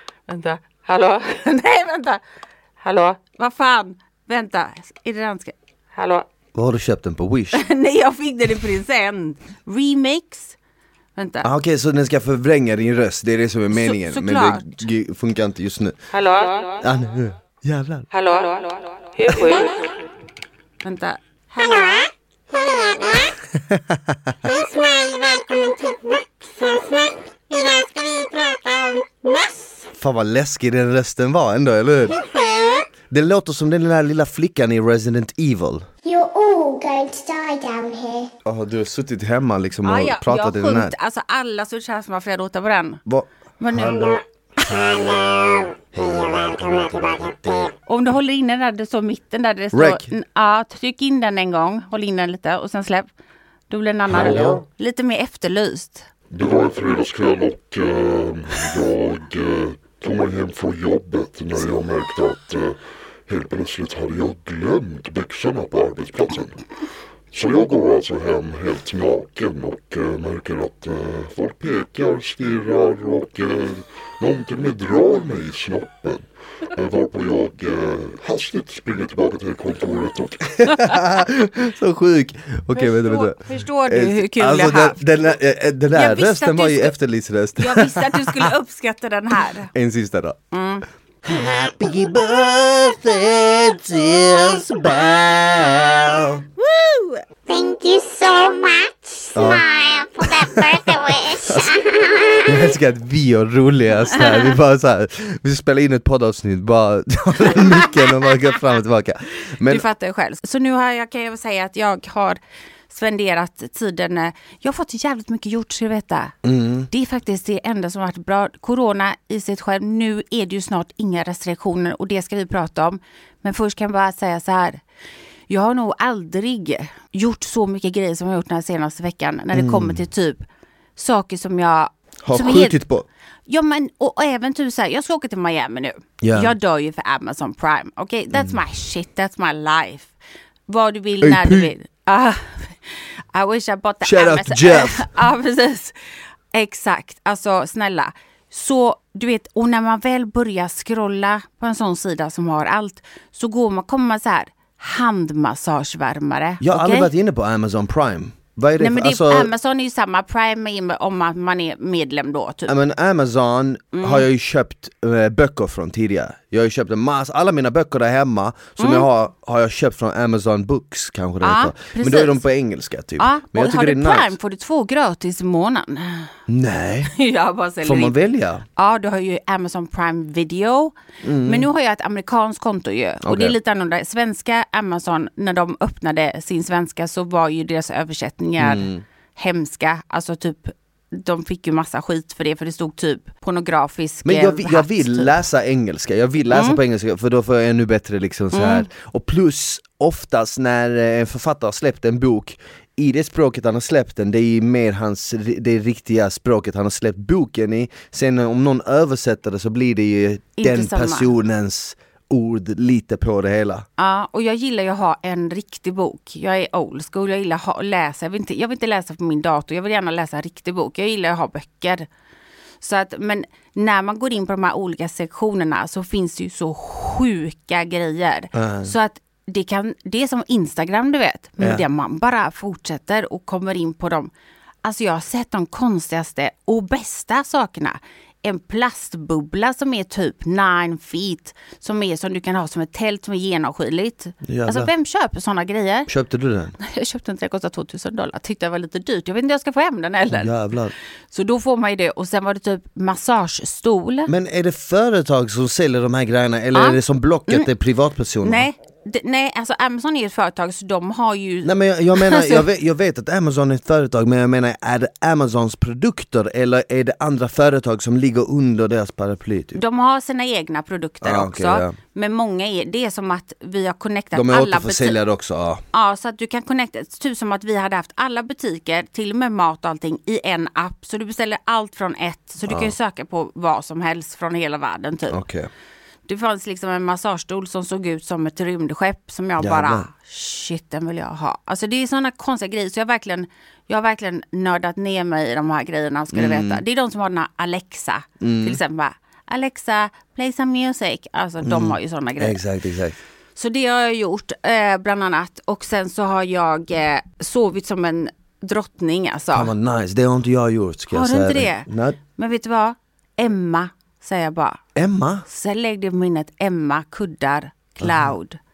Vänta. Hallå? Nej, vänta. Hallå? Vad fan? Vänta. Är det den ska... Hallå? Vad har du köpt den på Wish? Nej, jag fick den i present. Remix. Vänta. Ah, Okej så den ska förvränga din röst, det är det som är meningen men såklart. det g- funkar inte just nu. Hallå? Ah, nu. Jävlar. Hallå? Hur sjukt? Vänta. Hallå? Hej Smile, välkommen till Vuxensnack. Idag ska vi prata om möss. Fan vad läskig den rösten var ändå, eller hur? Det låter som den där lilla flickan i Resident Evil. You're all going to die down here. Oh, du har suttit hemma liksom och Ja, ja, pratat i jag den här. alltså alla så känns som att jag låta på den. Va? Men nu, Hallå? Hej och välkomna tillbaka till... om du håller inne där det står mitten där det står, Rec. Ja, tryck in den en gång, håll in den lite och sen släpp. Då blir den annan, Hallå? lite mer efterlyst. Det var en fredagskväll och eh, jag eh, tog mig hem från jobbet när jag märkte att eh, helt plötsligt hade jag glömt byxorna på arbetsplatsen. Så jag går alltså hem helt naken och eh, märker att eh, folk pekar, stirrar och eh, någon till och med drar mig i snoppen. Eh, varpå jag eh, hastigt springer tillbaka till kontoret och Så sjuk! Okej vänta Förstår- vänta. förstår du Eh, hur kul alltså, jag haft? Den, den, där- eh, den där Jag visste rösten att var ju skulle- efterlyst Jag visste att du skulle uppskatta den här. En sista då. Mm. Happy birthday to Isabel Woo! Thank you so much Smile for that birthday wish. Jag älskar att vi är roligast här, vi bara så här, vi spelar in ett poddavsnitt, bara håller micken och bara går fram och tillbaka. Men Du fattar ju själv. Så nu har jag, kan jag säga att jag har spenderat tiden, jag har fått jävligt mycket gjort ska du veta. Mm. Det är faktiskt det enda som har varit bra. Corona i sig själv, nu är det ju snart inga restriktioner och det ska vi prata om. Men först kan jag bara säga så här. Jag har nog aldrig gjort så mycket grejer som jag gjort den här senaste veckan när det kommer till typ saker som jag Mm. har som är helt- skjutit på. Ja men och, och även typ såhär, jag ska åka till Miami nu. Ja. Jag dör ju för Amazon Prime. Okej, that's my shit, that's my life. Vad du vill, när du vill. Ah, I wish I bought the Shout out Amazon. to Jeff. Ja precis. Exakt, alltså snälla. Så du vet, och när man väl börjar scrolla på en sån sida som har allt så går man, kommer man så här handmassagevärmare. Jag har aldrig okej? varit inne på Amazon Prime. Vad är det Nej men det, alltså, Amazon är ju samma Prime är om man är medlem då typ. Men Amazon Mm. har jag ju köpt eh, böcker från tidigare. Jag har ju köpt en massa, alla mina böcker där hemma som Mm. jag har, har jag köpt från Amazon Books kanske det Ja, heter. Men då är de på engelska typ. Ja, men jag har tycker du det är Prime nice. får du två gratis i månaden. Nej, jag bara säljer får man in. välja? Ja, du har ju Amazon Prime Video. Men nu har jag ett amerikanskt konto ju. Och det är Mm. Lite annorlunda. Svenska Amazon, när de öppnade sin svenska så var ju deras översättningar Mm. hemska. Alltså typ, de fick ju massa skit för det för det stod typ pornografisk Men eh, jag, vill- jag vill typ. läsa engelska, jag vill läsa Mm. på engelska för då får jag ännu bättre liksom så här. Och plus oftast när eh, en författare har släppt en bok i det språket han har släppt den, det är mer hans, det riktiga språket han har släppt boken i. Sen om någon översätter det så blir det ju den samma. personens ord lite på det hela. Ja, och jag gillar ju att ha en riktig bok. Jag är old school, jag gillar att läsa. Jag vill, inte, jag vill inte läsa på min dator, jag vill gärna läsa en riktig bok. Jag gillar att ha böcker. Så att, men när man går in på de här olika sektionerna så finns det ju så sjuka grejer. Så att det, kan, det är som Instagram du vet, men Ja. där man bara fortsätter och kommer in på dem. Alltså jag har sett de konstigaste och bästa sakerna. En plastbubbla som är typ 9 feet, som är som du kan ha som ett tält som är genomskinligt. Jävlar. Alltså vem köper sådana grejer? Köpte du den? Jag köpte den, den kostade 2000 dollar, tyckte det var lite dyrt. Jag vet inte om jag ska få hem den heller. Jävlar. Så då får man ju det och sen var det typ massagestol. Men är det företag som säljer de här grejerna eller Ja. Mm. är det som Blocket, det är privatpersoner? Nej, det, nej, alltså Amazon är ett företag så de har ju... Nej men jag, jag menar, Alltså- jag, vet, jag vet att Amazon är ett företag men jag menar är det Amazons produkter eller är det andra företag som ligger under deras paraply? Typ? De har sina egna produkter Ah, också. okej, ja. Men många är, det är som att vi har connectat De är alla butiker. återförsäljare också, ja. Ja, så att du kan connecta, typ som att vi hade haft alla butiker, till och med mat och allting, i en app. Så du beställer allt från ett. Så du kan ju söka på vad som helst från hela världen typ. Okej. Det fanns liksom en massagestol som såg ut som ett rymdskepp som jag Jävlar. bara, shit den vill jag ha. Alltså det är sådana konstiga grejer så jag har verkligen, jag har verkligen nördat ner mig i de här grejerna ska du Mm. veta. Det är de som har den här Alexa, till exempel. Alexa, play some music. Alltså de har ju sådana grejer. Exakt, exakt. Så det har jag gjort eh, bland annat. Och sen så har jag eh, sovit som en drottning alltså. Fan vad nice, det har inte jag gjort ska Har jag du säga inte dig. det? Nej. Men vet du vad? Emma säger jag bara. Emma? Sen lägg det på minnet Emma kuddar cloud.